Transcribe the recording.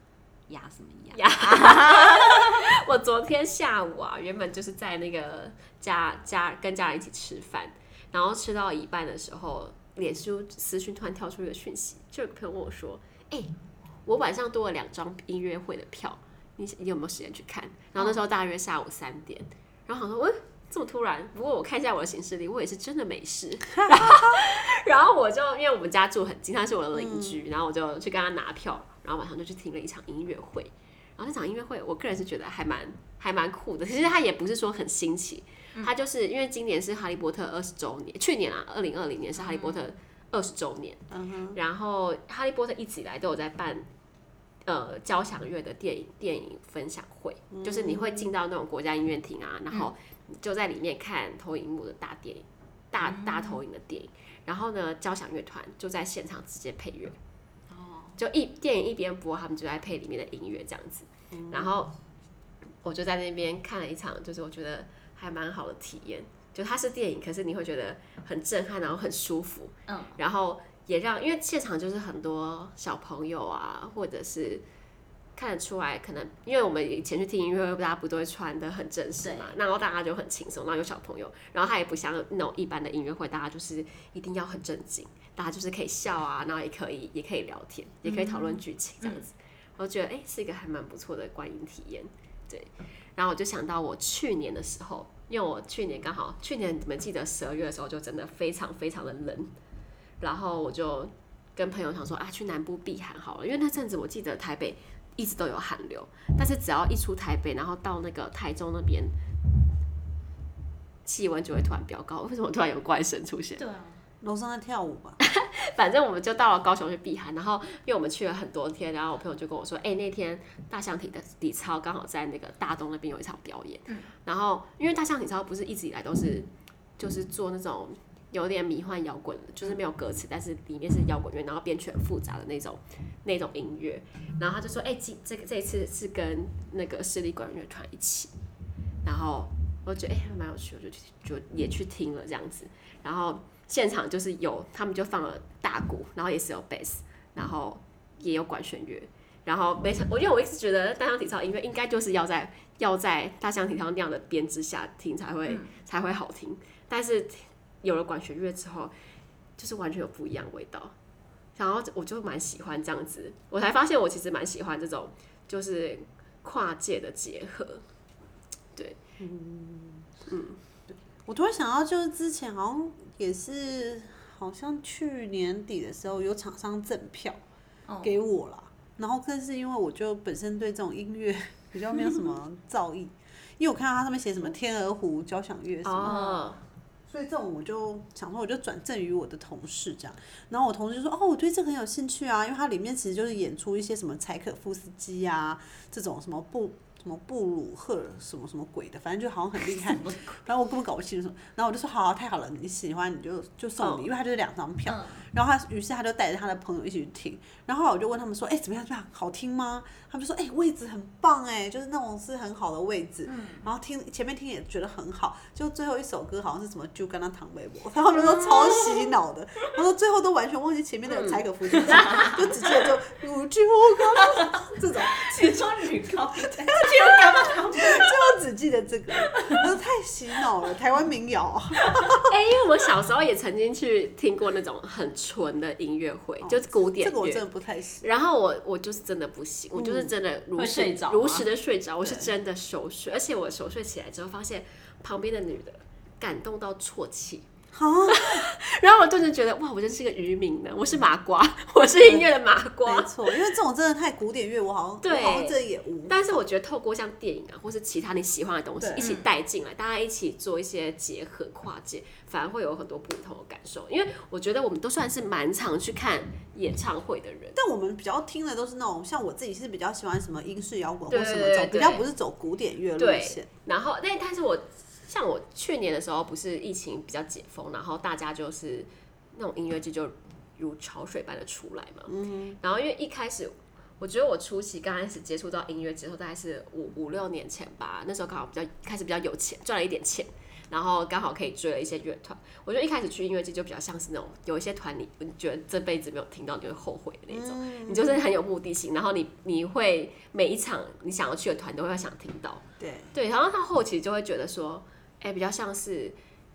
呀什么呀？呀！ 我昨天下午啊，原本就是在那个家家跟家人一起吃饭，然后吃到一半的时候，脸书私讯突然跳出一个讯息，就有个朋友问我说：“哎、我晚上多了两张音乐会的票，你你有没有时间去看？”然后那时候大约下午三点，然后想说：“喂、这么突然，不过我看一下我的行事历，我也是真的没事。然后，然后我就因为我们家住很近，他是我的邻居，然后我就去跟他拿票，然后晚上就去听了一场音乐会。然后那场音乐会，我个人是觉得还蛮还蛮酷的。其实它也不是说很新奇，它就是因为今年是哈利波特二十周年，去年啊，二零二零年是哈利波特二十周年。然后哈利波特一直以来都有在办。呃，交响乐的电影电影分享会，就是你会进到那种国家音乐厅啊，然后你就在里面看投影幕的大电影，大大投影的电影。然后呢，交响乐团就在现场直接配乐，哦，就一电影一边播，他们就在配里面的音乐这样子。然后我就在那边看了一场，就是我觉得还蛮好的体验。就它是电影，可是你会觉得很震撼，然后很舒服，嗯，然后也让因为现场就是很多小朋友啊，或者是看得出来，可能因为我们以前去听音乐会，大家不都会穿的很正式嘛，然后大家就很轻松，然后有小朋友，然后他也不像那种一般的音乐会，大家就是一定要很正经，大家就是可以笑啊，然后也可以也可以聊天，也可以讨论剧情这样子，我觉得哎、诶是一个还蛮不错的观影体验，对，然后我就想到我去年的时候。因为我去年刚好，去年你们记得十二月的时候就真的非常非常的冷，然后我就跟朋友想说啊，去南部避寒好了，因为那阵子我记得台北一直都有寒流，但是只要一出台北，然后到那个台中那边，气温就会突然飙高。为什么突然有怪声出现？对啊，楼上在跳舞 吧？ 反正我们就到了高雄去避寒，然后因为我们去了很多天，然后我朋友就跟我说，哎、那天大象体的体操刚好在那个大东那边有一场表演，然后因为大象体操不是一直以来都是就是做那种有点迷幻摇滚的，就是没有歌词，但是里面是摇滚乐，然后编曲很复杂的那种 那种音乐，然后他就说，哎、今这个这一次是跟那个势力管乐团一起，然后我觉得哎、还蛮有趣，我就去就也去听了这样子，然后。现场就是有，他们就放了大鼓，然后也是有 bass，然后也有管弦乐，然后没想，我因为我一直觉得大象体操音乐应该就是要在要在大象体操那样的编制下听才会、才会好听，但是有了管弦乐之后，就是完全有不一样的味道，然后我就蛮喜欢这样子，我才发现我其实蛮喜欢这种就是跨界的结合，我突然想到，就是之前好像也是，好像去年底的时候有厂商赠票哦给我啦，然后更是因为我就本身对这种音乐比较没有 什么造诣，因为我看到它上面写什么天鹅湖交响乐什么，哦，所以这种我就想说，我就转赠于我的同事这样。然后我同事就说：“哦，我对这个很有兴趣啊，因为它里面其实就是演出一些什么柴可夫斯基啊，这种什么布什么布鲁赫 尔什么什么鬼的，反正就好像很厉害。反正我根本搞不清楚。然后我就说：好、啊，太好了，你喜欢你就就送你，因为它就是两张票。然后他于是他就带着他的朋友一起去听。然后后来我就问他们说：哎、怎么样？怎么样？好听吗？他们就说：哎、位置很棒哎、就是那种是很好的位置。然后听前面听也觉得很好，就最后一首歌好像是什么《就跟他唐微博》，他们都超洗脑的。然后最后都完全忘记前面的柴可夫斯基，就只记得就五句我刚 这种，你说女高音， 最后只记得这个，真的太洗脑了，台湾民谣。 哎、因为我小时候也曾经去听过那种很纯的音乐会，就是古典乐。哦这个我真的嗯不太行。然后我我就是真的不行，我就是真的如会实睡着如吗实的睡着，我是真的熟睡，而且我熟睡起来之后，发现旁边的女的感动到啜泣， 好，然后我顿时觉得哇，我真是个渔民呢，我是麻瓜， 我是音乐的麻瓜没。错，因为这种真的太古典乐，我好像对我好像这也无但是我觉得透过像电影啊，或是其他你喜欢的东西嗯对一起带进来，大家一起做一些结合跨界，反而会有很多不同的感受。因为我觉得我们都算是蛮常去看演唱会的人，但我们比较听的都是那种，像我自己是比较喜欢什么英式摇滚对或什么这种，对比较不是走古典乐路对线。然后，但但是我像我去年的时候，不是疫情比较解封，然后大家就是那种音乐剧就如潮水般的出来嘛。嗯，然后因为一开始。我觉得我初期刚开始接触到音乐之后，大概是五五六年前吧，那时候刚好比较开始比较有钱，赚了一点钱，然后刚好可以追了一些乐团。我觉得一开始去音乐季就比较像是那种有一些团你你觉得这辈子没有听到你会后悔的那种，嗯你就是很有目的性，然后你你会每一场你想要去的团都会想听到。对，对，然后到后期就会觉得说，哎、比较像是